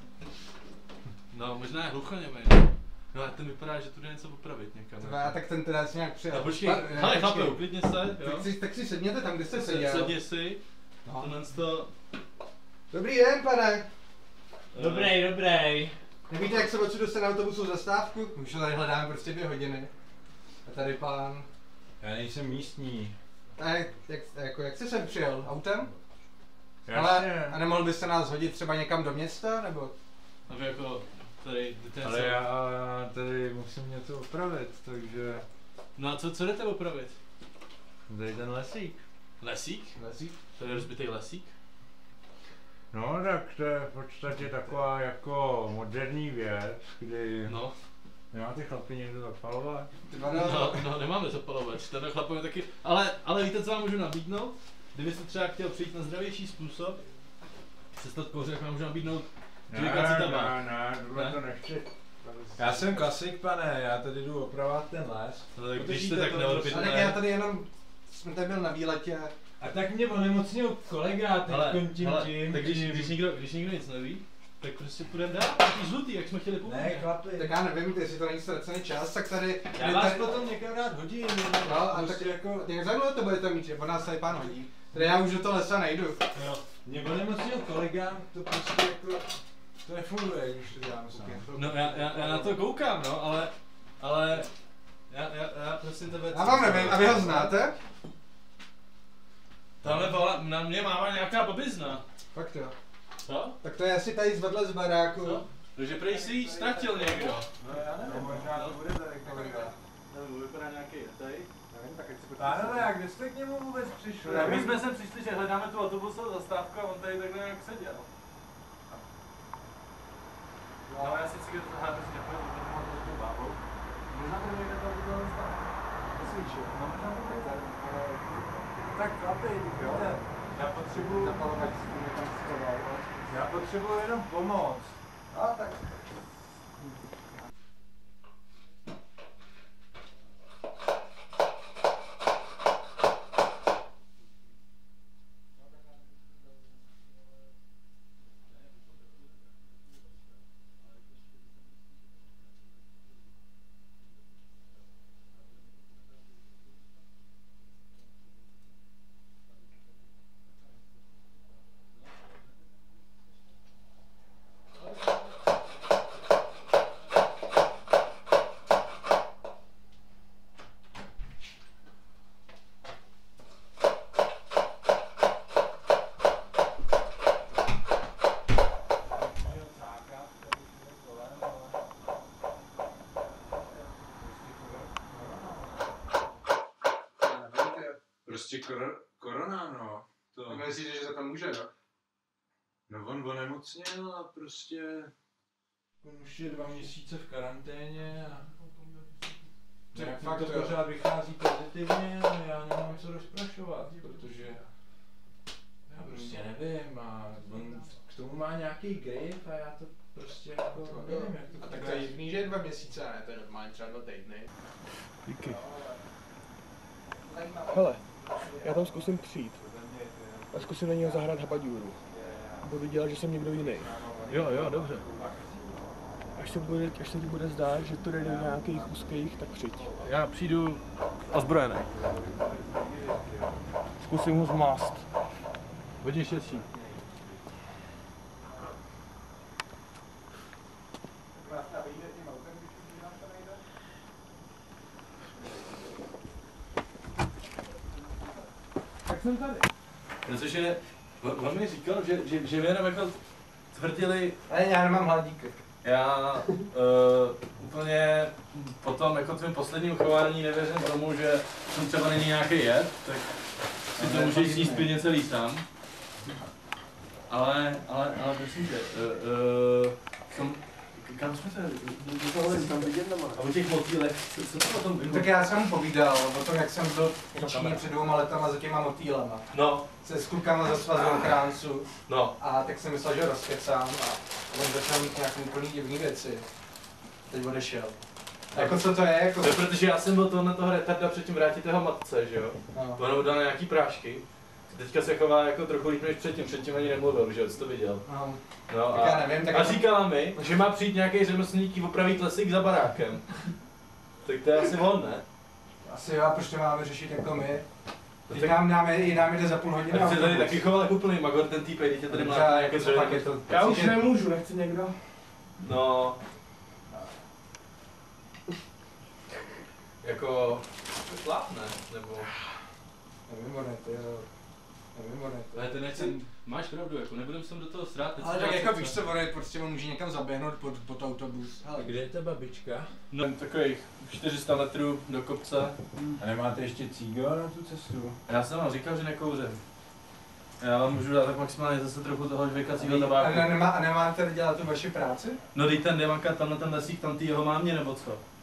No, možná je hluchoněmej. No a ten vypadá, že tu jde něco opravit někam. Tvé, A tak ten teda si nějak přijel. A počkej, hele chlape, uklidně se, jo? Tak si, tak si sedněte tam, kde jste Se- seděl. Sedni si, No. tohle to... Dobrý den, pane. Dobrý, dobrý. Nevíte, jak se odsud dostat na autobusu zastávku? Už ho tady hledáme prostě dvě hodiny. A tady pán. Já nejsem místní. A jak, jak, jako, jak jsi sem přijel? Autem? Jasně. Ale, a nemohl byste nás hodit třeba někam do města, nebo? A vy jako tady jdete Ale já tady musím něco opravit, takže No a co, co jdete opravit? tady ten lesík. Lesík? Lesík? To je rozbitý lesík? No tak to je v podstatě taková jako moderní věc, kdy No, nemá ty chlapi někdo zapalovat. No, no nemáme zapalovač, ten chlapové taky, ale, ale víte, co vám můžu nabídnout? Kdybyste třeba chtěl přijít na zdravější způsob, přestat kouřit, jak vám můžu nabídnout žvejkací tabák. ne, ne, tohle Ne? to nechci. Já jsem klasik, pane, já tady jdu opravovat ten les. No, tak když jste tak neodbitné, tak já tady jenom, jsme tady byl na výletě. A tak mě onemocnil kolega teď tím hele, tím. tak když, tím. když, nikdo, když nikdo nic neví, tak prostě půjdeme dál, taký žlutý, jak jsme chtěli Ne, původně. chlapi. Tak já nevím, jestli to není ztracený čas, tak tady... Já vás tady- potom někam rád hodím. No, a tak prostě jako... jak za dlouho to budete mít, že po nás tady pán hodí? Tady já už do toho lesa nejdu. Jo. Mě onemocnil kolega, to prostě jako... To nefunguje, když to dělám sám. No já, já, já, na to koukám, no, ale, ale Já, já, já prosím tebe... Já vám nevím, a vy ho znáte? Tamhle vole, na mě mává nějaká babizna. Fakt jo. Co? Tak to je asi tady zvedle z baráku. Co? Takže prej si ji ztratil někdo. No já nevím, možná to bude tady kamera. Nevím, vypadá nějaký tady. Nevím, tak si Pánové, jak kdy jste k němu vůbec přišli? My jsme sem přišli, že hledáme tu autobusovou zastávku a on tady takhle nějak seděl. No, já si chci to zahrát, si nepojdu, to nemám tu bábu. Možná to někde tam bude zastávka. Myslíš, jo? No, možná to bude tady. Tak chlapi, Jo. já potřebuju, já potřebuju jenom pomoc. A tak. Prostě kor- korona, no. To, Myslíte, že za to může, no? No on onemocněl a prostě... On už je dva měsíce v karanténě a... Tak Tak fakt to pořád vychází pozitivně a já nemám co rozprašovat, protože já prostě nevím a on k tomu má nějaký grip a já to prostě jako nevím, jak to A tak to je divný, že je dva měsíce, ne? To je normálně třeba dva týdny. Díky. Hele, já tam zkusím přijít. A zkusím na něho zahrát habaďůru. Budu dělat, že jsem někdo jiný. Jo, jo, dobře. Až se, bude, až se ti bude zdát, že to jde do nějakých úzkých, tak přijď. Já přijdu ozbrojený. Zkusím ho zmást. Hodně štěstí. Tak jsem tady. Protože on mi říkal, že, že, že vy jenom jako tvrdili, Ale já nemám hladík. já uh, úplně po tom jako tvým posledním chování nevěřím tomu, že tam třeba není nějaký jed, tak si to můžeš sníst klidně celý sám. Ale, ale, ale prosím tě, uh, uh, kam jsme se, do toho tam vidět A o těch motýlech, co, co to o tom Tak já jsem mu povídal o tom, jak jsem byl v Číně před dvouma letama za těma motýlema. No, Se s klukama ze svazu ochránců. no, A tak jsem myslel, že ho rozkecám a on začal mít nějaký úplný divný věci. Teď odešel. A jako co to je? Jako... to je protože já jsem byl tohle toho retarda předtím vrátit jeho matce, že jo? No. Ono mu dal nějaký prášky. Teďka se chová jako trochu líp než předtím, předtím ani nemluvil, že jo, jsi to viděl. No. No a, nevím, tak a jako- říkala mi, že má přijít nějaký řemeslník opravit lesík za barákem. tak to je asi on, ne? Asi jo, a proč to máme řešit jako my? Teď tak- nám, nám, i nám jde za půl hodiny. A ty tady taky choval jako úplný magor, ten týpek, teď je tady má Dobře, nějaké jako co pak je to... Já už nemůžu, nechce někdo? No. Jako... Šlápne, nebo... Nevím, ono, ty jo. Nevím, ono. Ale ty nechci, máš pravdu, jako nebudem sem do toho srát. teď Ale tak jako víš co, ono je prostě on může někam zaběhnout pod, pod autobus. Hele, Kde je ta babička? No, takových 400 metrů do kopce. A nemáte ještě cígo na tu cestu? Já jsem vám říkal, že nekouřím. Já vám můžu dát tak maximálně zase trochu toho žvejkacího a, tabáku. ne, nemá, a nemáte dělat tu vaši práci? No dej ten demanka, tamhle ten lesík, tam ty jeho mámě nebo co?